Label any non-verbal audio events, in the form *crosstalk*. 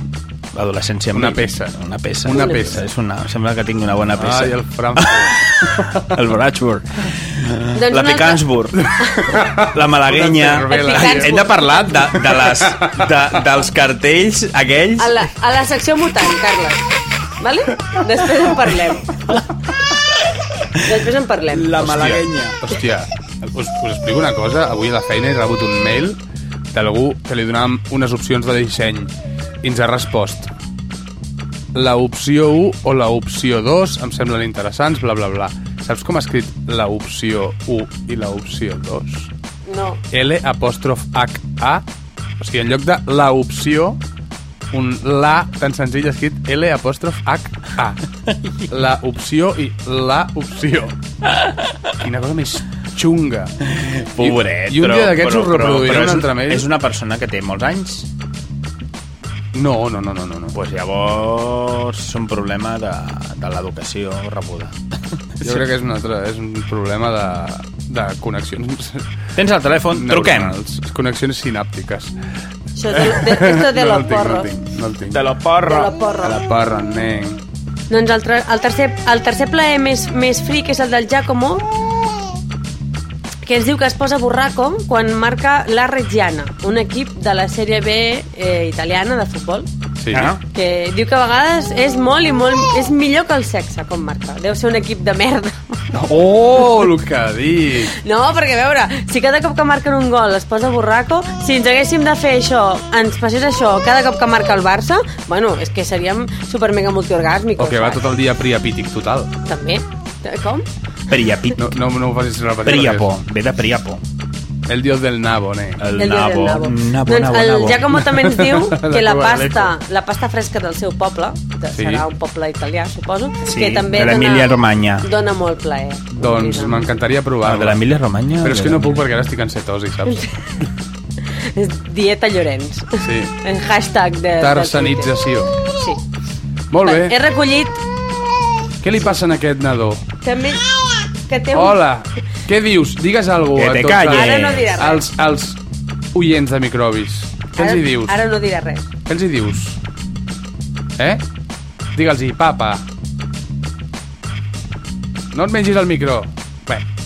L'adolescència amb Una ell. peça. Una peça. Una peça. És una, sembla que tingui una bona peça. Ai, el Frankfurt. el Bratschburg, Doncs la un altre- *laughs* Picansburg, la Malaguenya... Una cervela. Picansburg. Hem de parlar de, de les, de, dels cartells aquells... A la, a la secció mutant, Carles. Vale? Després en parlem. Després en parlem. La Hòstia, us, us explico una cosa. Avui a la feina he rebut un mail d'algú que li donàvem unes opcions de disseny i ens ha respost la opció 1 o la opció 2 em semblen interessants, bla, bla, bla. Saps com ha escrit la opció 1 i la opció 2? No. L apòstrof H A o sigui, en lloc de la opció un la tan senzill escrit L apòstrof H A la opció i la opció quina cosa més xunga Pobret, i, i un però- dia d'aquests us però- però- reproduiré però un és altre mail És una persona que té molts anys. no, no, no, no, no, no. Pues llavors és un problema de, de l'educació rebuda. jo crec que és un altre és un problema de, de connexions Tens el telèfon? Truquem. neuronals, connexions sinàptiques Això de, *laughs* de, esto de no los el tinc, no el porros. tinc, no el tinc. De la porra. De la porra. De la porra, nen Doncs el, tra- el, tercer, el tercer plaer més, més fric és el del Giacomo, que ens diu que es posa borraco quan marca la Reggiana, un equip de la sèrie B eh, italiana de futbol, sí. Ah. que diu que a vegades és molt i molt... és millor que el sexe, com marca. Deu ser un equip de merda. Oh, el que ha dit! No, perquè a veure, si cada cop que marquen un gol es posa borraco, si ens haguéssim de fer això, ens passés això cada cop que marca el Barça, bueno, és que seríem supermega multiorgàsmicos. O que va saps? tot el dia priapític total. També. Com? Priapit. No, no, no ho facis repetir. Priapo. Ve de Priapo. perquè és El dios del nabo, ne. El, Del dia nabo. del Nabo, nabo, doncs el nabo. Giacomo també ens diu que la La pasta, Cobaleta. la pasta fresca del seu poble, que Sí. serà un poble italià, suposo, Sí, que també de l'Emília Romagna. dona molt plaer. Doncs Dona. m'encantaria Ah, provar-ho. de l'Emília Romagna? Però és que de no la- puc perquè ara estic en cetosi, saps? És Dieta Llorenç. *laughs* Sí. El hashtag de... Tarsanització. de Twitter. Sí. Molt He bé. recollit Què li passa a aquest nadó? també que té un... Hola, què dius? Digues alguna Que cosa te a tots calles. Ara no diré res. els, els, els oients de microbis. Què els Ara, hi dius? ara no diré res. Què els hi dius? Eh? Digue'ls-hi, papa. No et mengis el micro. Bé,